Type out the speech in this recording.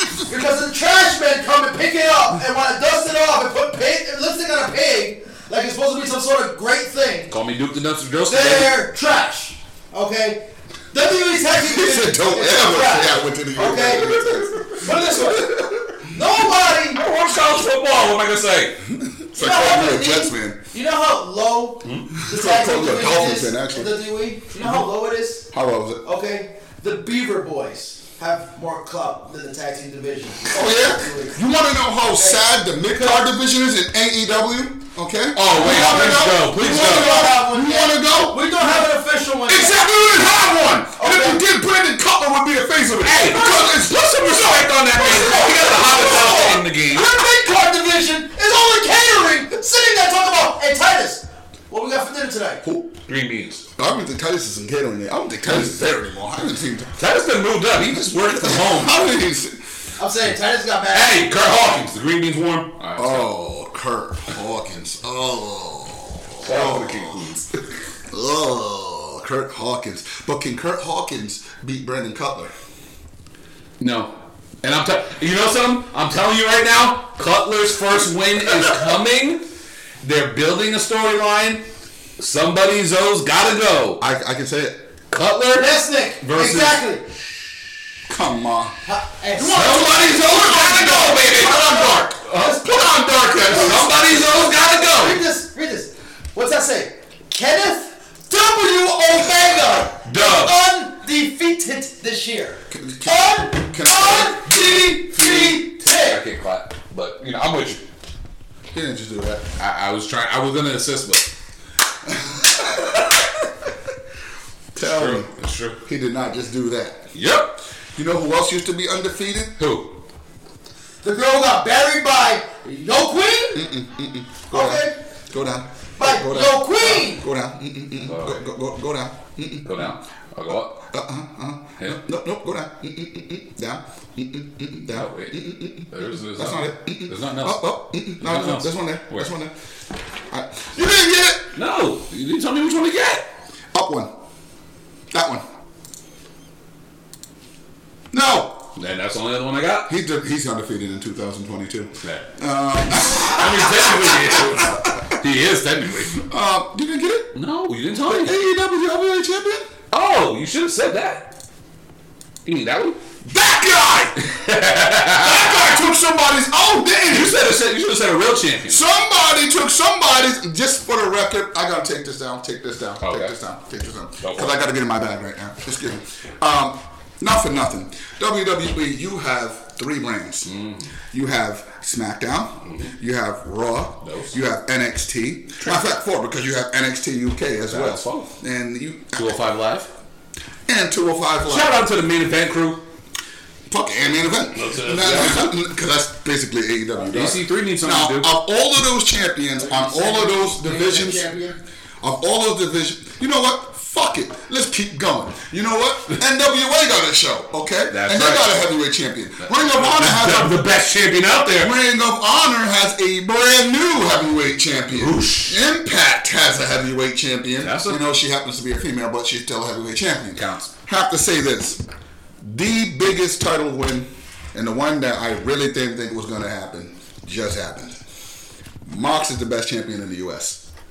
because the trash men come and pick it up and want to dust it off and put pig, lipstick on a pig like it's supposed to be some sort of great thing. Call me Duke the Dumpster Ghost. They're trash. Okay? WWE's tag team He said, division "Don't ever is say trash. I went to the Okay? University of Texas." Put it this way. Nobody I watch college football. What am I gonna say? It's like calling me a Jets man. You know how low the like tag talking team to a division dolphin is fan, actually. Mm-hmm. in the WWE? You know how low it is? How old was it? Okay? The Beaver Boys have more club than the tag team division. Oh yeah. You want to know how sad the mid card division is in AEW? Okay. Oh, wait, You wanna please know? go, please you wanna go. know? You want to go? We don't have an official one. yet. Exactly, we didn't have one. And if you did, Brandon Cutler would be the face of it. Hey, because it's put some respect on that man. He got the hottest talent in the game. Your mid card division is only catering, sitting there talking about, hey Titus, what we got for dinner tonight? Green beans. I don't think Titus is in catering. there. I don't think Titus is there anymore. I haven't seen. Titus done moved up. He just worked from home. How did he? See? I'm saying Titus got mad. Hey, Kurt Hawkins. The green beans warm. All right, Oh, Kurt Hawkins. Oh, Shout out to the King Queens. oh, Kurt Hawkins. But can Kurt Hawkins beat Brandon Cutler? No. And I'm telling you know something? I'm telling you right now, Cutler's first win is coming. They're building a storyline. Somebody Zoe's gotta go. I, I can say it. Cutler Yes, Nick. Versus- Exactly. Come on. Hey, Somebody Zoe's gotta go, baby. Put on dark. Put on dark. Somebody Zoe's gotta read go. this. Read this. What's that say? Kenneth W. Omega. Duh. Undefeated this year. Can- can I- Undefeated. can't clap, but you know, I'm with you. He didn't just do that. I, I was trying I was gonna assist, but Tell me. it's true. He did not just do that. Yep. You know who else used to be undefeated? Who? The girl got buried by Yo Queen. Go down. Okay. Go down. By go down. Yo Queen. Go down. Mm-mm-mm. Go, go, go, go down. Mm-mm. Go down. I'll go up. Uh-uh. Uh-uh. Yeah. Nope, nope. Go down. Mm-mm-mm. Down. Mm-mm-mm. Down. Oh, wait. There's, e, there's That's nothing. not it. Mm-mm. There's nothing else. Oh, oh. Mm-mm. No, Nothing no, else. there's one there. Where? There's one there. All right. You didn't get it. No, you didn't tell me which one to get. Up one. That one. No. And that's the only other one I got. He's de- he's undefeated in 2022. I Um, mean, technically, he is. He is technically. Uh, you didn't get it. E No, you didn't tell me. AEW champion. Oh, you should have said that. You mean that one? That guy. that guy took somebody's. Oh, damn. You should have said. You should have said a real champion. Somebody took somebody's. Just for the record, I gotta take this down. Take this down. Okay. Take this down. Take this down. Don't Because worry. I gotta get in my bag right now. Just kidding. Um, not for nothing. WWE, you have three brands. Mm. You have SmackDown. Mm-hmm. You have Raw. Those. You have NXT. Matter of fact, four because you have NXT UK as well. That's four. And you 205 Live. and 205 Live. Shout out to the main event crew. Fuck it, and main event. Because that's basically Uh, AEW. dog. EC3 needs something Now, to do. of all of those champions, on all of those divisions, champion. of all those divisions, you know what? Fuck it. Let's keep going. You know what? NWA got a show, okay? That's and they right. got a heavyweight champion. Ring of Honor has The, a the best champion out there. Ring of Honor has a brand new heavyweight champion. Impact has a heavyweight champion. That's a- you know, she happens to be a female, but she's still a heavyweight champion. Counts. Have to say this: the biggest title win, and the one that I really didn't think was going to happen, just happened. Mox is the best champion in the U.S.